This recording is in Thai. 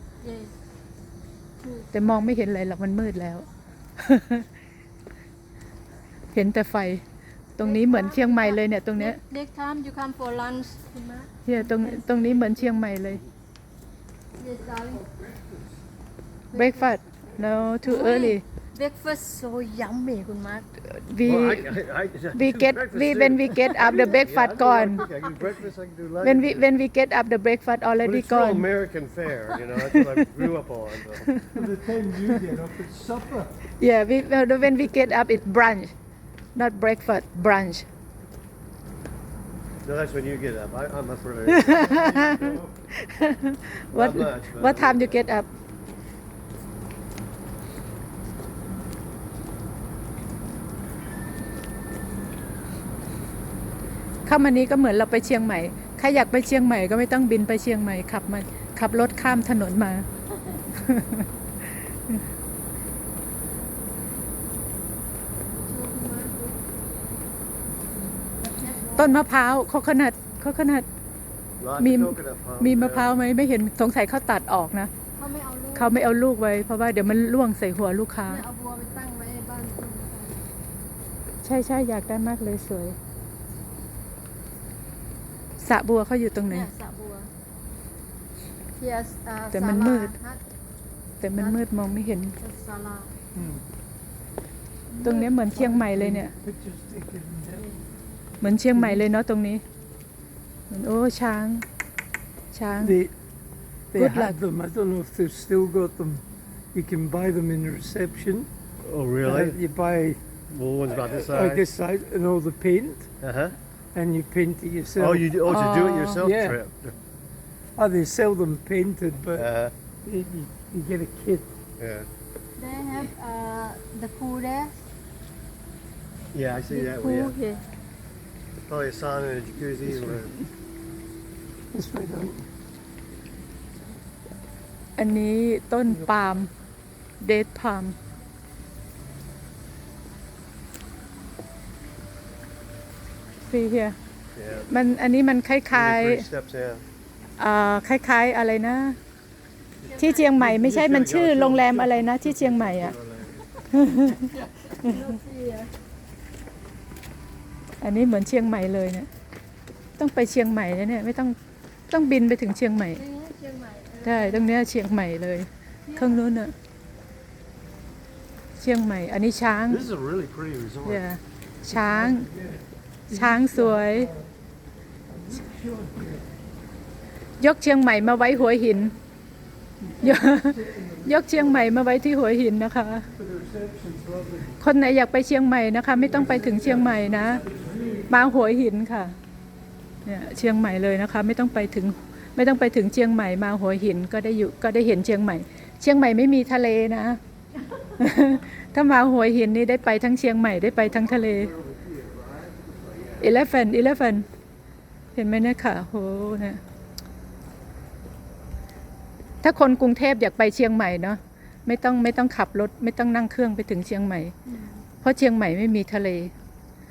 Yes. แต่มองไม่เห็นอะไรหรอกมันมืดแล้ว เห็นแต่ไฟ ตรงนี้เหมือนเชียงใหม่เลยเนี่ยตรงเนี้ย Next- Next time you come for lunch คุณมาเนี่ยตรงตรงนี้เหมือนเชียงใหม่เลย Yes darling breakfast no too early breakfast so yummy Kun คุณมาร์ค we Well, I, I, I, we get we when we get up the breakfast gone I can do breakfast, I can do lunch. when we when we get up the breakfast but already it's still gone American fare, you know. That's what I grew up on. So. The time you get up, it's supper. yeah we when we get up it's brunch not breakfast brunch No, that's when you get up. I, I'm up early. what much, what time you get up เข้ามานี้ก็เหมือนเราไปเชียงใหม่ใครอยากไปเชียงใหม่ก็ไม่ต้องบินไปเชียงใหม่ขับมาขับรถข้ามถนนมา ต้นมะพร้าวโคคนัทโคคนัท Lots Me- of coconut palms, มี yeah. มะพร้าวไหมไม่เห็นสงสัยเขาตัดออกนะเขาไม่เอาลูกเขาไม่เอาลูกไว้เพราะว่าเดี๋ยวมันล่วงใส่หัวลูกค้าไม่เอาบัวไปตั้งไว้บ้านคุณใช่ใช่อยากได้มากเลยสวย สระบัวเขาอยู่ตรงไหน เนี่ยสระบัว Here's อ่าแต่มันศาลามืดฮัทแต่มันมืดมองไม่เห็น ศาลาตรงเนี้ยเหมือนเชียงใหม่เลยเนี่ย Pictures taken there. เหมือนเชียงใหม่เลยเนาะตรงนี้เหมือนโอ้ช้าง ช้าง They, they Good had luck. them. I don't know if they've still got them. You can buy them in reception. Oh, Uh, really? you buy Well, one's about this like size. this size and all the paint, Uh huh. and you paint it yourself. Oh, you do, oh, to do it ah, yourself yeah. trip. Oh, they sell them painted, but uh, you, you, get a kit. Yeah. They have uh, the pool there. Yeah, I see the that pool one. Yeah. Here. Oh, Probably a sauna and a jacuzzi. This way. This way down. อันนี้ต้นปาล์มเดทปาล์ม ฟีเฮีย Yeah. มันอันนี้มันคล้าย Three steps in. ๆอ่าคล้ายๆอะไรนะ ที่เชียงใหม่ไม่ใช่มันชื่อโรงแรมอะไรนะ ที่เชียงใหม่อะ อันนี้เหมือนเชียงใหม่เลยเนี่ยต้องไปเชียงใหม่นะเนี่ย ไม่ต้องต้องบินไปถึงเชียงใหม่นี่เชียงใหม่เออใช่ตรงเนี้ยเชียงใหม่เลยข้างนู้นน่ะเชียงใหม่ อันนี้ช้าง This is a really pretty resort. อย่าช้าง ช้างสวย ยกเชียงใหม่มาไว้หัวหินยกยกเชียงใหม่มาไว้ที่หัวหินนะคะ คนไหนอยากไปเชียงใหม่นะคะ ไม่ต้องไปถึงเชียงใหม่นะ มาหัวหินค่ะเนี่ยเชียงใหม่เลยนะคะ ไม่ต้องไปถึงไม่ต้องไปถึงเชียงใหม่มาหัวหินก็ได้อยู่ก็ได้เห็นเชียงใหม่ เชียงใหม่ไม่มีทะเลนะ ถ้ามาหัวหินนี่ได้ไปทั้งเชียงใหม่ได้ไปทั้งทะเล elephant elephant เห็นไหมเนี่ยค่ะโหเนี่ยถ้าคนกรุงเทพอยากไปเชียงใหม่เนาะไม่ต้องไม่ต้องขับรถ ไม่ต้องนั่งเครื่องไปถึงเชียงใหม่ เพราะเชียงใหม่ไม่มีทะเล